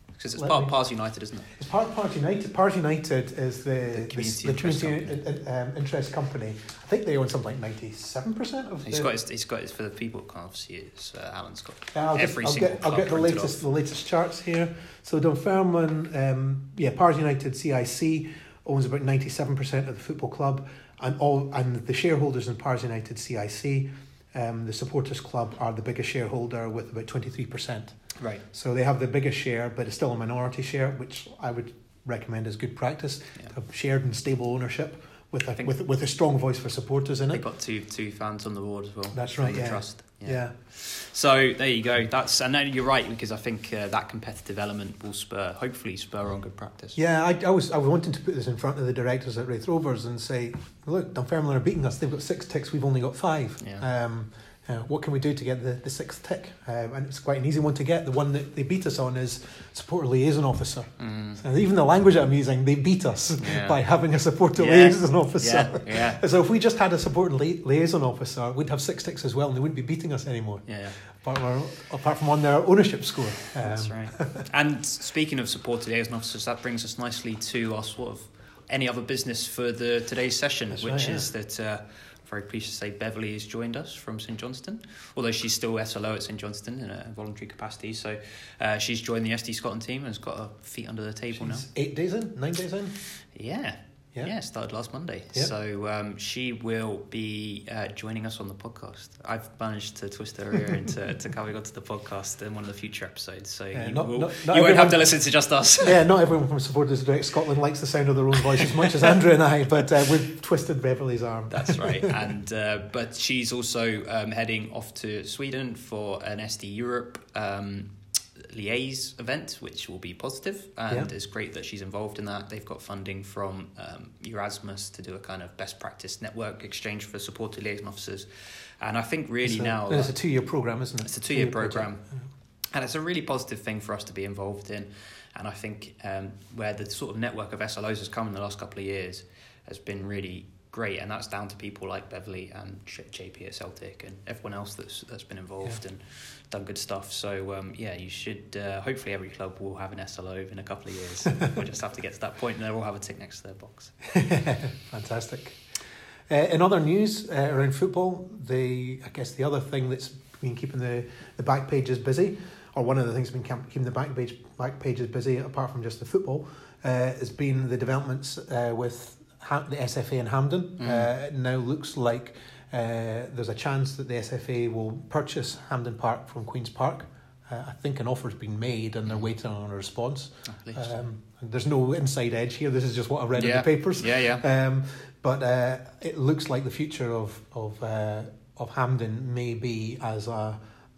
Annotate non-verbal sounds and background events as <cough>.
Because it's let part Pars United, isn't it? it's part of United. Pars United is the the community the interest community in- in- um, interest company. I think they own something like ninety seven percent of. He's the, got his, he's got his for the people who can't see it. It's, uh, Alan's got Yeah, I'll every get, I'll single get, I'll get the latest off. the latest charts here. So Dunfermline, um, yeah, Pars United CIC owns about ninety seven percent of the football club, and all and the shareholders in Pars United CIC, um, the supporters club are the biggest shareholder with about twenty three percent. Right. So they have the biggest share, but it's still a minority share, which I would recommend as good practice. Yeah. Shared and stable ownership with a, with with a strong voice for supporters in it. They've got two two fans on the board as well. That's right, yeah. trust. Yeah. So there you go. That's and then you're right because I think uh, that competitive element will spur, hopefully, spur on good practice. Yeah, I, I was I was wanting to put this in front of the directors at Raith Rovers and say, look, Dunfermline are beating us. They've got six ticks. We've only got five. Yeah. Um, uh, what can we do to get the, the sixth tick? Um, and it's quite an easy one to get. The one that they beat us on is supporter liaison officer. Mm. And even the language I'm using, they beat us Yeah. by having a supporter Yeah. liaison officer. Yeah, yeah, <laughs> So if we just had a supporter li- liaison officer, we'd have six ticks as well, and they wouldn't be beating us anymore. yeah. Apart from, our, apart from on their ownership score. Um, That's right. <laughs> and speaking of supported liaison officers, that brings us nicely to our sort of any other business for the today's session, That's which right, is that uh, very pleased to say Beverly has joined us from St Johnstone, although she's still SLO at St Johnstone in a voluntary capacity. So uh, she's joined the SD Scotland team and has got her feet under the table now. Eight days in, nine days in. Yeah. Yeah. Yeah, started last Monday. Yeah. So um, she will be uh, joining us on the podcast. I've managed to twist her ear into <laughs> to coming onto the podcast in one of the future episodes. So Yeah, you, not- will, not- you not won't have to listen to just us. yeah, not <laughs> everyone from Supporters Direct Scotland likes the sound of their own voice as much as Andrew and I, but uh, we've twisted Beverly's arm. That's right. <laughs> And uh, but she's also um, heading off to Sweden for an SD Europe um, liaise event, which will be positive, and Yeah. it's great that she's involved in that. They've got funding from um, Erasmus to do a kind of best practice network exchange for supported liaison officers, and I think really It's a- now it's a two-year program, isn't it? it's a two-year project. program, and it's a really positive thing for us to be involved in. And I think um, where the sort of network of SLOs has come in the last couple of years has been really great, and that's down to people like Beverly and JP at Celtic and everyone else that's that's been involved and done good stuff. So um, yeah, you should. Uh, hopefully, every club will have an SLO in a couple of years. <laughs> we'll just have to get to that point, and they'll all have a tick next to their box. <laughs> Fantastic. Uh, in other news uh, around football, the I guess the other thing that's been keeping the, the back pages busy, or one of the things that's been keeping the back page back pages busy, apart from just the football, uh, has been the developments uh, with the SFA in Hampden. Mm. Uh, now looks like uh, there's a chance that the SFA will purchase Hampden Park from Queen's Park. Uh, I think an offer's been made and they're waiting on a response. Um, there's no inside edge here. This is just what I read in the papers. yeah, yeah. Um, but uh, it looks like the future of of uh, of Hampden may be as a